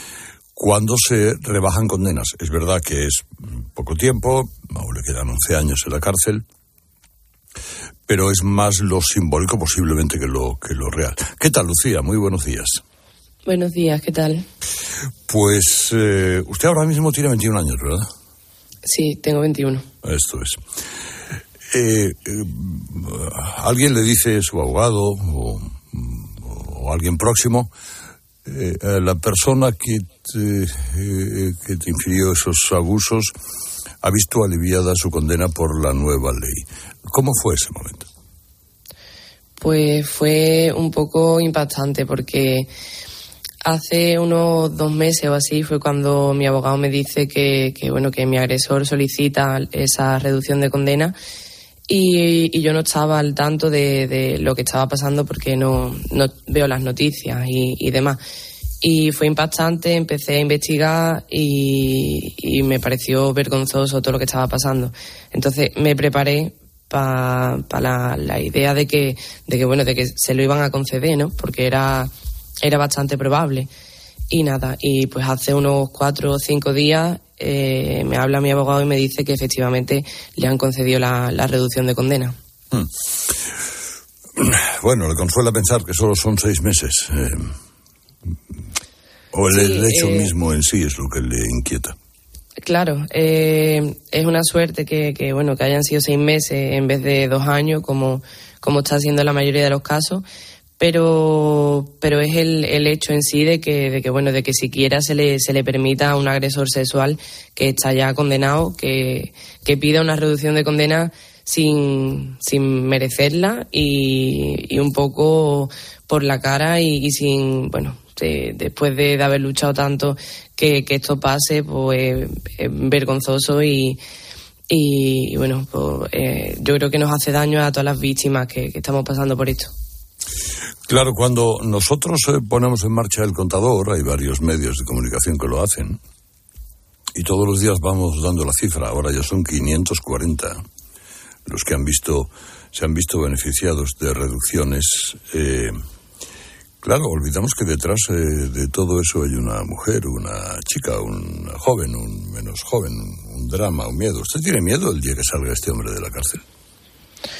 cuando se rebajan condenas. Es verdad que es poco tiempo, aún le quedan 11 años en la cárcel, pero es más lo simbólico posiblemente que lo, que lo real. ¿Qué tal, Lucía? Muy buenos días. Buenos días, ¿qué tal? Pues eh, usted ahora mismo tiene 21 años, ¿verdad? Sí, tengo 21. Esto es. Eh, eh, alguien le dice su abogado o, o alguien próximo, eh, a la persona que te, que te infirió esos abusos ha visto aliviada su condena por la nueva ley. ¿Cómo fue ese momento? Pues fue un poco impactante porque hace unos dos meses o así fue cuando mi abogado me dice que, que bueno que mi agresor solicita esa reducción de condena y, y yo no estaba al tanto de, de, lo que estaba pasando porque no, no veo las noticias y, y, demás. Y fue impactante, empecé a investigar y, y me pareció vergonzoso todo lo que estaba pasando. Entonces me preparé para pa la, la, idea de que, de que, bueno, de que se lo iban a conceder, ¿no? Porque era, era bastante probable. Y nada, y pues hace unos cuatro o cinco días eh, me habla mi abogado y me dice que efectivamente le han concedido la, la reducción de condena. Hmm. Bueno, le consuela pensar que solo son seis meses. Eh, o el, sí, el hecho eh, mismo en sí es lo que le inquieta. Claro, es una suerte que, que, bueno que hayan sido seis meses en vez de dos años, como, como está siendo la mayoría de los casos pero pero es el, el hecho en sí de que, de que bueno de que siquiera se le, se le permita a un agresor sexual que está ya condenado que, que pida una reducción de condena sin, sin merecerla y, y un poco por la cara y, sin bueno de, después de, haber luchado tanto que, que esto pase pues es vergonzoso y y, bueno pues, eh, yo creo que nos hace daño a todas las víctimas que estamos pasando por esto Claro, cuando nosotros eh, ponemos en marcha el contador, hay varios medios de comunicación que lo hacen, y todos los días vamos dando la cifra, ahora ya son 540 los que han visto, se han visto beneficiados de reducciones. Eh, claro, olvidamos que detrás eh, de todo eso hay una mujer, una chica, un joven, un menos joven, un, un drama, un miedo. ¿Usted tiene miedo el día que salga este hombre de la cárcel?